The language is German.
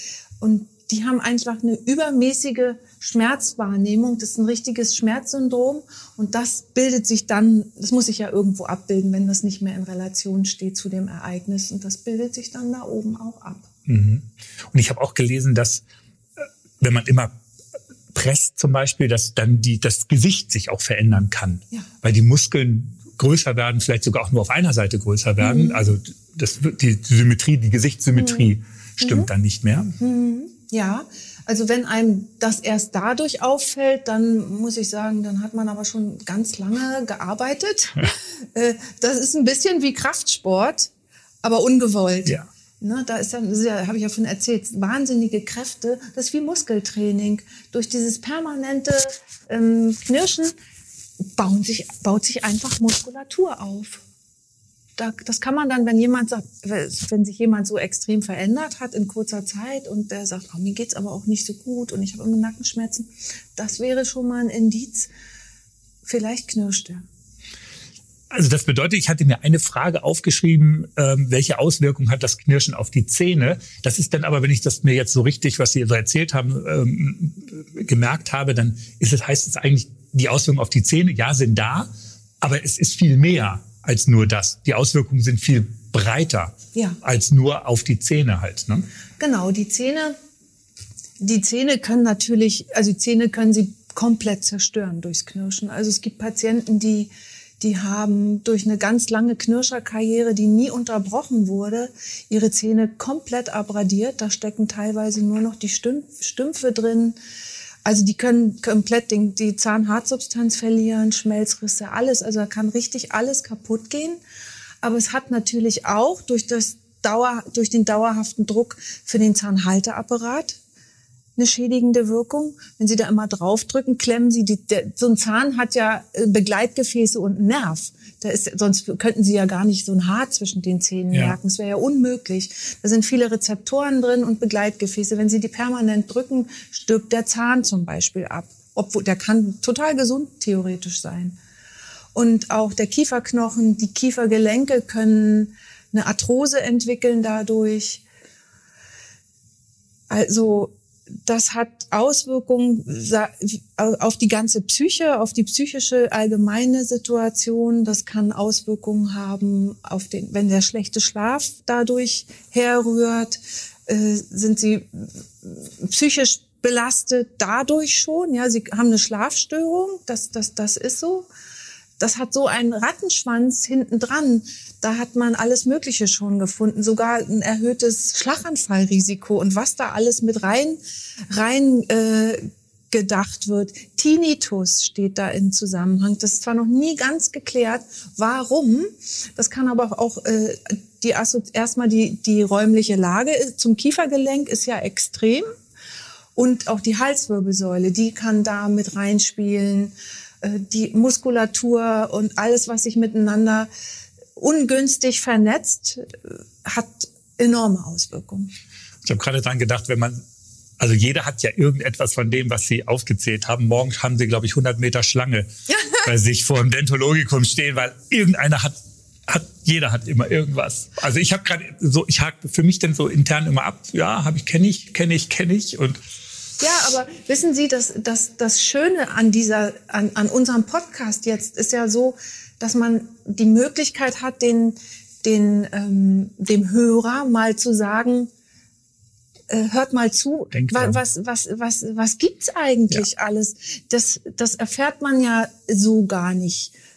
Und die haben einfach eine übermäßige Schmerzwahrnehmung. Das ist ein richtiges Schmerzsyndrom. Und das bildet sich dann, das muss sich ja irgendwo abbilden, wenn das nicht mehr in Relation steht zu dem Ereignis. Und das bildet sich dann da oben auch ab. Mhm. Und ich habe auch gelesen, dass äh, wenn man immer presst zum Beispiel, dass dann die, das Gesicht sich auch verändern kann. Ja. Weil die Muskeln größer werden, vielleicht sogar auch nur auf einer Seite größer werden. Mhm. Also das, die Symmetrie, die Gesichtssymmetrie mhm. stimmt mhm. dann nicht mehr. Mhm. Ja, Also wenn einem das erst dadurch auffällt, dann muss ich sagen, dann hat man aber schon ganz lange gearbeitet. Äh, das ist ein bisschen wie Kraftsport, aber ungewollt. Ja. Ne, da ist ja, ja habe ich ja schon erzählt, wahnsinnige Kräfte. Das ist wie Muskeltraining. Durch dieses permanente ähm, Knirschen bauen sich, baut sich einfach Muskulatur auf da, das kann man dann, wenn jemand sagt, wenn sich jemand so extrem verändert hat in kurzer Zeit und der sagt, oh, mir geht's aber auch nicht so gut und ich habe immer Nackenschmerzen, das wäre schon mal ein Indiz, vielleicht knirscht er. Also das bedeutet, ich hatte mir eine Frage aufgeschrieben, ähm, welche Auswirkungen hat das Knirschen auf die Zähne? Das ist dann aber, wenn ich das mir jetzt so richtig, was Sie so erzählt haben, ähm, gemerkt habe, dann ist es, heißt es eigentlich, die Auswirkungen auf die Zähne, ja, sind da, aber es ist viel mehr als nur das. Die Auswirkungen sind viel breiter ja. als nur auf die Zähne halt. Ne? Genau, die Zähne, die Zähne können natürlich, also Zähne können sie komplett zerstören durchs Knirschen. Also es gibt Patienten, die die haben durch eine ganz lange Knirscherkarriere, die nie unterbrochen wurde, ihre Zähne komplett abradiert. Da stecken teilweise nur noch die Stümpfe drin. Also die können komplett den, die Zahnhartsubstanz verlieren, Schmelzrisse, alles. Also da kann richtig alles kaputt gehen. Aber es hat natürlich auch durch, das Dauer, durch den dauerhaften Druck für den Zahnhalteapparat eine schädigende Wirkung. Wenn Sie da immer draufdrücken, klemmen Sie die, der, so ein Zahn hat ja äh, Begleitgefäße und einen Nerv. Da ist, sonst könnten Sie ja gar nicht so ein Haar zwischen den Zähnen ja. merken. Das wäre ja unmöglich. Da sind viele Rezeptoren drin und Begleitgefäße. Wenn Sie die permanent drücken, stirbt der Zahn zum Beispiel ab. Obwohl, der kann total gesund theoretisch sein. Und auch der Kieferknochen, die Kiefergelenke können eine Arthrose entwickeln dadurch. Also das hat Auswirkungen auf die ganze Psyche, auf die psychische allgemeine Situation. Das kann Auswirkungen haben auf den, wenn der schlechte Schlaf dadurch herrührt, äh, sind sie psychisch belastet dadurch schon. Ja, sie haben eine Schlafstörung. Das, das, das ist so. Das hat so einen Rattenschwanz hinten dran da hat man alles Mögliche schon gefunden, sogar ein erhöhtes Schlaganfallrisiko und was da alles mit rein, rein äh, gedacht wird. Tinnitus steht da in Zusammenhang. Das ist zwar noch nie ganz geklärt, warum. Das kann aber auch äh, die erstmal die die räumliche Lage zum Kiefergelenk ist ja extrem und auch die Halswirbelsäule, die kann da mit reinspielen. Äh, die Muskulatur und alles, was sich miteinander ungünstig vernetzt, äh, hat enorme Auswirkungen. Ich habe gerade dran gedacht, wenn man also jeder hat ja irgendetwas von dem, was Sie aufgezählt haben. Morgen haben Sie, glaube ich, 100 Meter Schlange bei sich vor dem Dentologikum stehen, weil irgendeiner hat, hat jeder hat immer irgendwas. Also ich habe gerade so, ich hake für mich dann so intern immer ab. Ja, habe ich, kenne ich, kenne ich, kenne ich und ja, aber wissen Sie, dass, dass das Schöne an dieser, an, an unserem Podcast jetzt ist ja so, dass man die Möglichkeit hat, den, den, ähm, dem Hörer mal zu sagen, äh, hört mal zu, was, was, was, was gibt's eigentlich ja. alles? Das, das erfährt man ja so gar nicht.